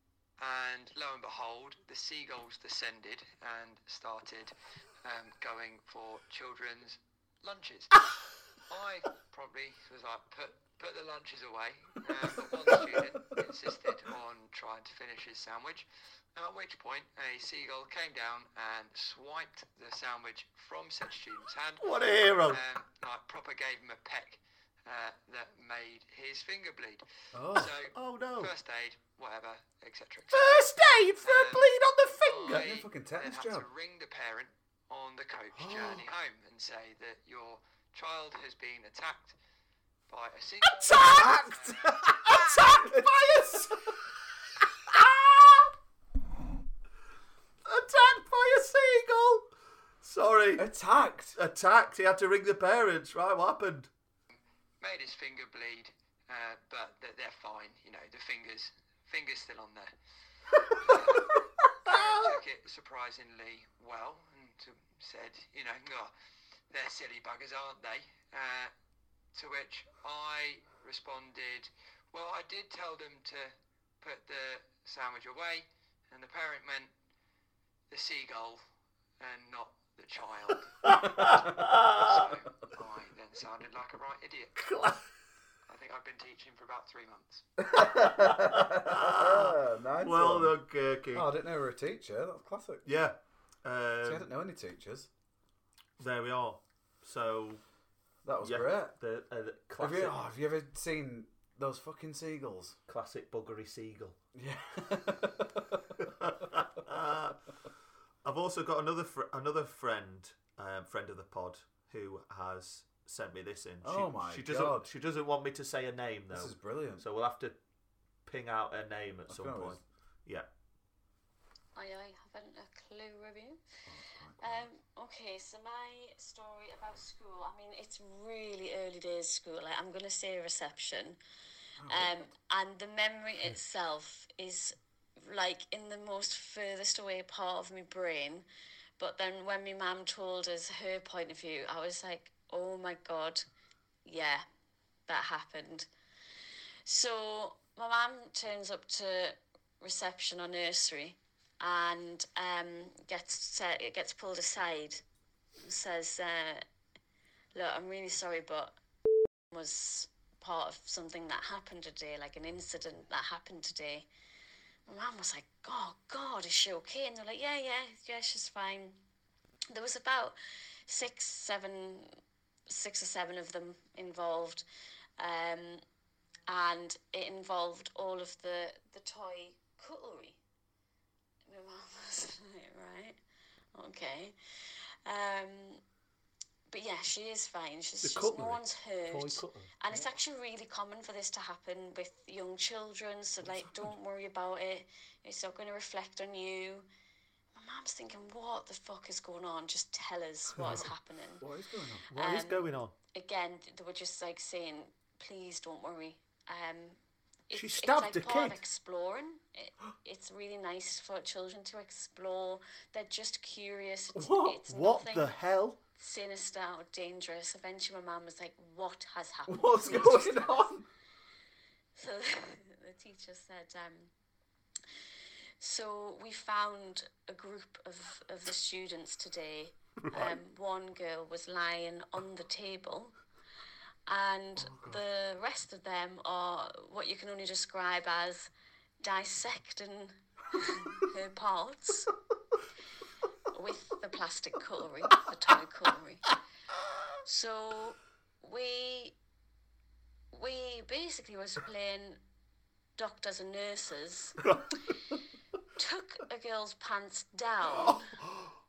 and lo and behold, the seagulls descended and started um, going for children's lunches. I probably was like, put put the lunches away. Um, but one student insisted on trying to finish his sandwich. At which point, a seagull came down and swiped the sandwich from said student's hand. What a hero. Um, like proper gave him a peck uh, that made his finger bleed. Oh. So Oh no. first aid, whatever, etc. etc. First aid for a bleed on the I finger. no Oh, fucking then tetanus had jab. to ring the parent on the coach journey home and say that your child has been attacked by a seagull. Attacked! Attacked by a s- Attacked by a seagull. Sorry. Attacked. Attacked. He had to ring the parents. Right, what happened? Made his finger bleed, uh, but that they're fine. You know, the fingers, fingers still on there. Parent took it surprisingly well and t- said, you know, "Oh, they're silly buggers, aren't they? Uh, to which I responded, well, I did tell them to put the sandwich away, and the parent meant the seagull and not the child. Ah! so I then sounded like a right idiot. I think I've been teaching for about three months. Ah, nice well one. done, Kirky. Oh, I didn't know we were a teacher. That was classic. yeah. See, I Um, didn't know any teachers. there we are. So That was yeah, great. The, uh, the Have classic, you, oh, have you ever seen those fucking seagulls? classic buggery seagull. Yeah. I've also got another fr- another friend, um, friend of the pod, who has sent me this in. She, Oh my she doesn't, God. She doesn't want me to say a name though. This is brilliant. Oh, So we'll have to ping out her name at I some can point. always- Yeah. I, I haven't a clue, Ruby. Oh, Um, okay, so my story about school. I mean, it's really early days school. Like, I'm going to say reception. Oh, Um, and the memory itself is like in the most furthest away part of my brain. But then when my mum told us her point of view, I was like, oh my God, yeah, that happened. So my mum turns up to reception or nursery and um, gets set, it gets pulled aside and says, uh, look, I'm really sorry, but was part of something that happened today, like an incident that happened today. My mum was like, oh, God, is she okay? And they're like, yeah, yeah, yeah, she's fine. There was about six, seven, six or seven of them involved. Um, and it involved all of the, the toy cutlery. My mum was like, right, okay. Um, but yeah, she is fine. She's, The she's no cutlery? one's hurt. Toy cutlery? And it's actually really common for this to happen with young children. So like, don't worry about it. It's not going to reflect on you. My mum's thinking, what the fuck is going on? Just tell us what is happening. What is going on? What is Um, going on? Again, th- they were just like saying, please don't worry. Um, it's, She stabbed it's like a part kid. of exploring. It, it's really nice for children to explore. They're just curious. It's, What? It's What nothing the hell? sinister or dangerous. Eventually, my mum was like, what has happened? What's Please just going tell us." on? So the teacher said, um, so we found a group of, of the students today. Um, one girl was lying on the table, and the rest of them are what you can only describe as dissecting her parts with the plastic cutlery, the toy cutlery. So we we basically was playing doctors and nurses. took a girl's pants down